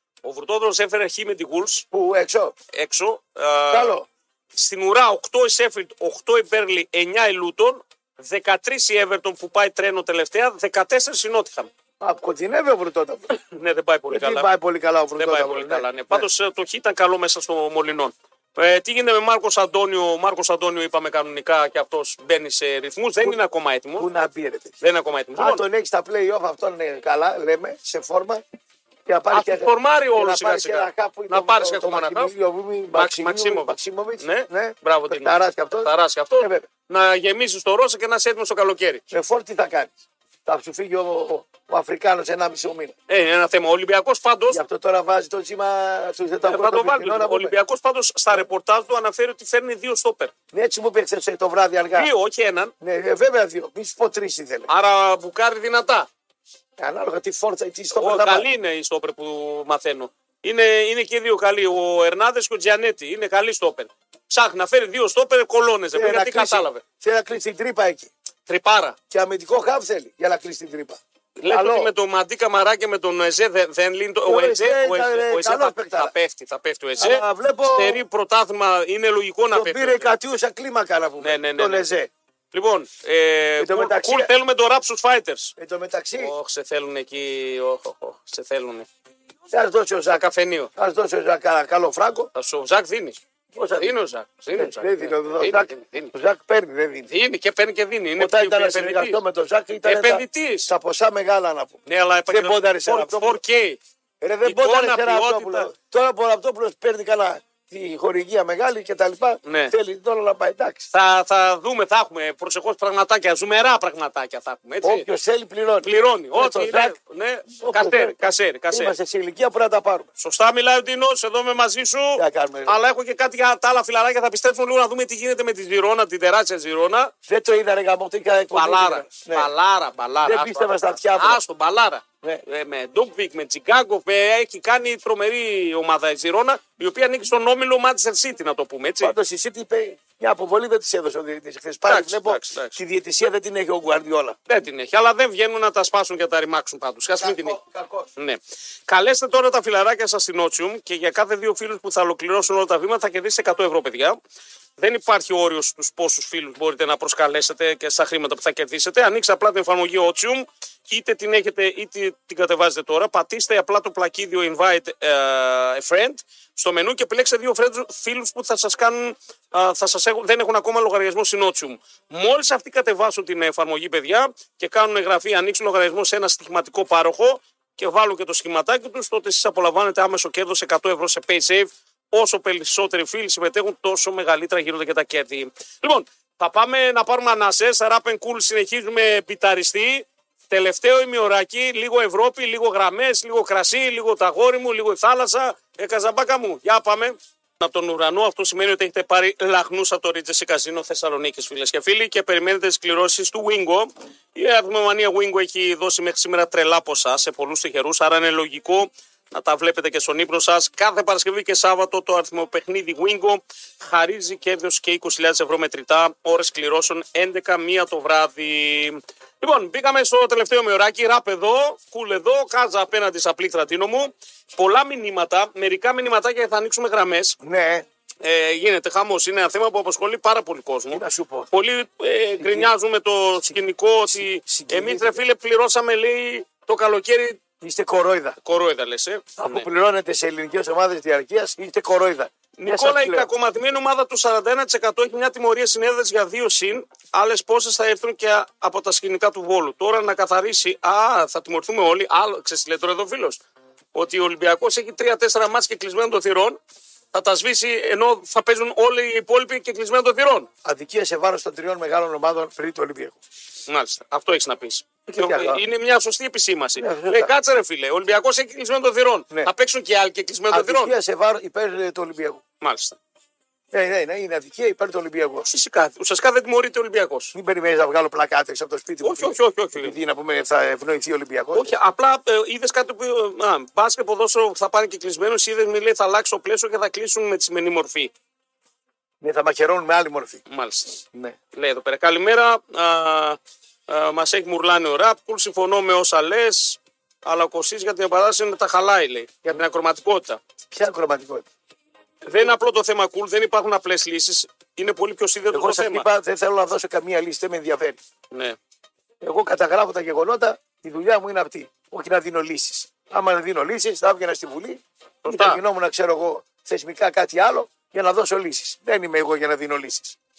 Ο Βουρτόδρο έφερε χ με την Wolves Που έξω. έξω. Ε, Καλό. Στην ουρά 8 η Σέφιλντ, 8 η Μπέρλι, 9 η Λούτον, 13 η Εύερτον που πάει τρένο τελευταία, 14 η Νότιχαμ. Α, κοντινεύει ο Βρουτόταυρο. Ναι, δεν πάει πολύ Δεν καλά. πάει πολύ καλά ο Δεν πάει Βρουτόταυρο. πολύ καλά. Ναι. Πάντω το χ ήταν καλό μέσα στο Μολυνόν. Ε, τι γίνεται με Μάρκο Αντώνιο. Ο Μάρκο Αντώνιο είπαμε κανονικά και αυτό μπαίνει σε ρυθμού. Δεν είναι ακόμα έτοιμο. Πού να πει, ρε παιδί. Δεν είναι ακόμα έτοιμο. Αν Λοιπόν, τον έχει στα play-off, αυτόν είναι καλά, λέμε, σε φόρμα. Και να πάρει ας και τον φορμάρει και όλο να σιγά πάρει και σιγά. ένα κάπου. Να το- πάρει το- και το ακόμα ένα κάπου. Μαξιμίλιο Βίμι, Μαξι- Μαξιμίλιο, Μαξίμοβιτς. Μαξίμοβιτς, Ναι, ναι. μπράβο την Παιχταράς και αυτός. παιχταράς και αυτό. Ε, βέβαια. Να γεμίζει το Ρώσο και να είσαι έτοιμο το καλοκαίρι. Με φόρ τι θα κάνει. Θα σου φύγει ο, ο, ο Αφρικάνο 1,5 μήνα. Ε, είναι ένα θέμα. Ο Ολυμπιακό πάντω. Γι' αυτό τώρα βάζει το τσίμα στου Ε, Θα το 18 βάλει. μήνα. Ο Ολυμπιακό πάντω στα ρεπορτάζ του αναφέρει ότι φέρνει δύο στόπερ. Ναι, έτσι μου είπε χθε το βράδυ αργά. Δύο, όχι έναν. Ναι, ε, βέβαια δύο. Μη σου πω τρει ήθελε. Άρα μπουκάρει δυνατά. Ανάλογα τι φόρτσα, τι στο Ο, πρώτα καλή είναι η στόπερ που μαθαίνω. Είναι, είναι και οι δύο καλοί. Ο Ερνάδε και ο Τζιανέτη είναι καλή στόπερ. Ψάχνει να φέρει δύο στόπερ κολόνε. Ε, Γιατί κατάλαβε. Θέλει να κλείσει την τρύπα εκεί. Τρυπάρα. Και αμυντικό χαβ θέλει για να κλείσει την τρύπα. Λέτε Καλό. ότι με τον Μαντί Καμαρά και με τον Εζέ δεν, δεν λύνει το. Ο Ε, Εζέ, ήταν, ο Εζέ, ε, ο Εζέ καλός θα, παιχταράς. θα πέφτει, θα πέφτει ο Εζέ. Αλλά βλέπω- Στερεί πρωτάθλημα, είναι λογικό να Τον πέφτει. πήρε η κατιούσα κλίμακα να πούμε. Ναι, ναι, ναι, τον ναι. Εζέ. Λοιπόν, ε, Εν τω κουλ, μεταξύ- κουλ, θέλουμε το Rapsus Fighters. Εν τω μεταξύ, Ωχ, σε θέλουν εκεί. Ωχ, ωχ, ωχ, σε θέλουν. θα δώσει ο Τα Ζακ. καφενείο. Θα δώσει ο Ζακ ένα καλό φράγκο. Θα σου, ο Ζακ δίνει. Δίνει ο Ζακ. Δίνει ο Ζακ. Ε, Ε, Δεν δίνει. Ο Δίνει, Ζακ- δίνει, δίνει. ο Ζακ παίρνει, δεν δίνει. Δίνει και παίρνει και δίνει. Είναι Όταν ήταν να επενδυτής. συνεργαστώ με τον Ζακ, ήταν τα, Επενδυτής. τα ποσά μεγάλα να πούμε. Ναι, αλλά επαγγελμα- πόνταρε σε 4- αυτό που- 4K. Ρε, δεν Εικόνα, μπορεί να ποιότητα. Τώρα ο Ραπτόπουλο παίρνει καλά τη χορηγία μεγάλη κτλ. Ναι. Θέλει τώρα να πάει. Εντάξει. Θα, θα δούμε, θα έχουμε προσεχώ πραγματάκια, ζουμερά πραγματάκια θα έχουμε. Έτσι. Όποιο θέλει πληρώνει. Πληρώνει. Ό,τι το είναι. τρακ. Ναι, Όποιος κασέρι, θέλει. κασέρι, κασέρι. Είμαστε σε ηλικία που να τα πάρουμε. Σωστά μιλάει ο Ντινό, εδώ είμαι μαζί σου. Τι να κάνουμε, ρε. αλλά έχω και κάτι για τα άλλα φιλαράκια. Θα πιστέψουμε λίγο να δούμε τι γίνεται με τη Ζηρώνα, την τεράστια Ζηρώνα. Δεν το είδα ρε γαμό, το είχα εκπομπή. Μπαλάρα. Ναι. Μπαλάρα, μπαλάρα. Δεν Άστο, πίστευα στα άστο. διάβολα. Άστο, μπαλάρα. Ναι. Ε, με Ντούμπικ, με Τσικάγκο, ε, έχει κάνει τρομερή ομάδα η Ζηρώνα, η οποία νίκησε στον όμιλο Manchester City, να το πούμε έτσι. Πάντω η City είπε, μια αποβολή δεν τη έδωσε ο διαιτητή χθε. Πάλι Εντάξει, βλέπω εντάξει, εντάξει. τη διαιτησία δεν την έχει ο Γκουαρδιόλα. Δεν την έχει, αλλά δεν βγαίνουν να τα σπάσουν και να τα ρημάξουν πάντω. Α μην την έχει. Ναι. Καλέστε τώρα τα φιλαράκια σα στην Ότσιουμ και για κάθε δύο φίλου που θα ολοκληρώσουν όλα τα βήματα θα κερδίσετε 100 ευρώ, παιδιά. Δεν υπάρχει όριο στου πόσου φίλου μπορείτε να προσκαλέσετε και στα χρήματα που θα κερδίσετε. Ανοίξτε απλά την εφαρμογή Ότσιουμ, είτε την έχετε είτε την κατεβάζετε τώρα. Πατήστε απλά το πλακίδιο Invite ε, a Friend στο μενού και επιλέξτε δύο φίλου που θα σα κάνουν, α, θα σας έχουν, δεν έχουν ακόμα λογαριασμό στην Ότσιουμ. Μόλι αυτοί κατεβάσουν την εφαρμογή, παιδιά, και κάνουν εγγραφή, ανοίξουν λογαριασμό σε ένα στοιχηματικό πάροχο, και βάλουν και το σχηματάκι του, τότε εσεί απολαμβάνετε άμεσο κέρδο 100 ευρώ σε PaySafe. Όσο περισσότεροι φίλοι συμμετέχουν, τόσο μεγαλύτερα γίνονται και τα κέρδη. Λοιπόν, θα πάμε να πάρουμε ανασέ. Rap and cool, συνεχίζουμε πιταριστή. Τελευταίο ημιωράκι, λίγο Ευρώπη, λίγο γραμμέ, λίγο κρασί, λίγο τα γόρι μου, λίγο η θάλασσα. Ε, καζαμπάκα μου, για πάμε. Από τον ουρανό, αυτό σημαίνει ότι έχετε πάρει λαχνούς από το Ρίτζεσαι Καζίνο Θεσσαλονίκη, φίλε και φίλοι, και περιμένετε τι κληρώσει του Wingo. Η Αθημομανία Wingo έχει δώσει μέχρι σήμερα τρελά ποσά σε πολλού τυχερού, άρα είναι λογικό να τα βλέπετε και στον ύπνο σα. Κάθε Παρασκευή και Σάββατο το αριθμοπαιχνίδι Wingo χαρίζει κέρδο και 20.000 ευρώ μετρητά, ώρε κληρώσεων 11-1 το βράδυ. Λοιπόν, μπήκαμε στο τελευταίο μεωράκι. Ραπ εδώ, κουλ εδώ, κάζα απέναντι στα πλήκτρα τίνο μου. Πολλά μηνύματα, μερικά μηνύματάκια θα ανοίξουμε γραμμέ. Ναι, Ε, γίνεται χαμό. Είναι ένα θέμα που απασχολεί πάρα πολύ κόσμο. να σου πω. Πολλοί ε, γκρινιάζουν με το σκηνικό ότι εμεί, συγκινήθηκα. ρε φίλε, πληρώσαμε, λέει, το καλοκαίρι. είστε κορόιδα. Κορόιδα, λε. Ε. Αφού Ναι. πληρώνετε σε ελληνικέ ομάδε διαρκεία, είστε κορόιδα. Δεν σας Νικόλα, η λέω. κακομαθημένη ομάδα του 41% έχει μια τιμωρία συνέδεση για δύο συν. Άλλε πόσε θα έρθουν και από τα σκηνικά του Βόλου. Τώρα να καθαρίσει. Α, θα τιμωρηθούμε όλοι. Άλλο, ξέρεις τι λέει τώρα εδώ φίλο. Ότι ο Ολυμπιακό έχει τρία-τέσσερα μάτς και κλεισμένο των θυρών. Θα τα σβήσει ενώ θα παίζουν όλοι οι υπόλοιποι και κλεισμένο των θυρών. Αδικία σε βάρο των τριών μεγάλων ομάδων πριν του Ολυμπιακού. Μάλιστα. Αυτό έχει να πει. Και τι άλλο. Είναι μια σωστή επισήμανση. Ναι, Ναι, σωστά. κάτσε ρε φίλε. Ο Ολυμπιακό έχει κλεισμένο των θυρών. Ναι. Θα παίξουν και άλλοι και κλεισμένο των θυρών. Αδικία σε βάρο υπέρ ε, του Ολυμπιακού. Μάλιστα. Ναι, ναι, ναι, είναι αδικία υπέρ του Ολυμπιακού. Φυσικά. Ουσιαστικά δεν τιμωρείται ο Ολυμπιακό. Μην περιμένει να βγάλω πλακάτε από το σπίτι μου. Όχι, όχι, όχι. όχι. Επειδή να πούμε θα ευνοηθεί ο Ολυμπιακό. Όχι, απλά ε, είδε κάτι που. ε, Α, μπάσκετ ποδόσφαιρο θα πάνε και κλεισμένο. Είδε με λέει θα αλλάξει το πλαίσιο και θα κλείσουν με τη σημερινή μορφή. Ναι, θα μαχαιρώνουν με άλλη μορφή. Μάλιστα. Ναι. Λέει εδώ πέρα. Καλημέρα. Α, α, Μα έχει μουρλάνει ο ραπ. Κουλ, συμφωνώ με όσα λε. Αλλά ο Κωσή για την επανάσταση είναι τα χαλάει, λέει. Για την ακροματικότητα. Ποια κροματικότητα. Δεν είναι απλό το θέμα κουλ, δεν υπάρχουν απλέ λύσει. Είναι πολύ πιο σύνδετο Εγώ το σα θέμα. είπα, δεν θέλω να δώσω καμία λύση, δεν με ενδιαφέρει. Ναι. Εγώ καταγράφω τα γεγονότα, η δουλειά μου είναι αυτή. Όχι να δίνω λύσει. Άμα να δίνω λύσει, θα έβγαινα στη Βουλή ή Σωστά. θα γινόμουν, ξέρω εγώ, θεσμικά κάτι άλλο για να δώσω λύσει. Δεν είμαι εγώ για να δίνω λύσει.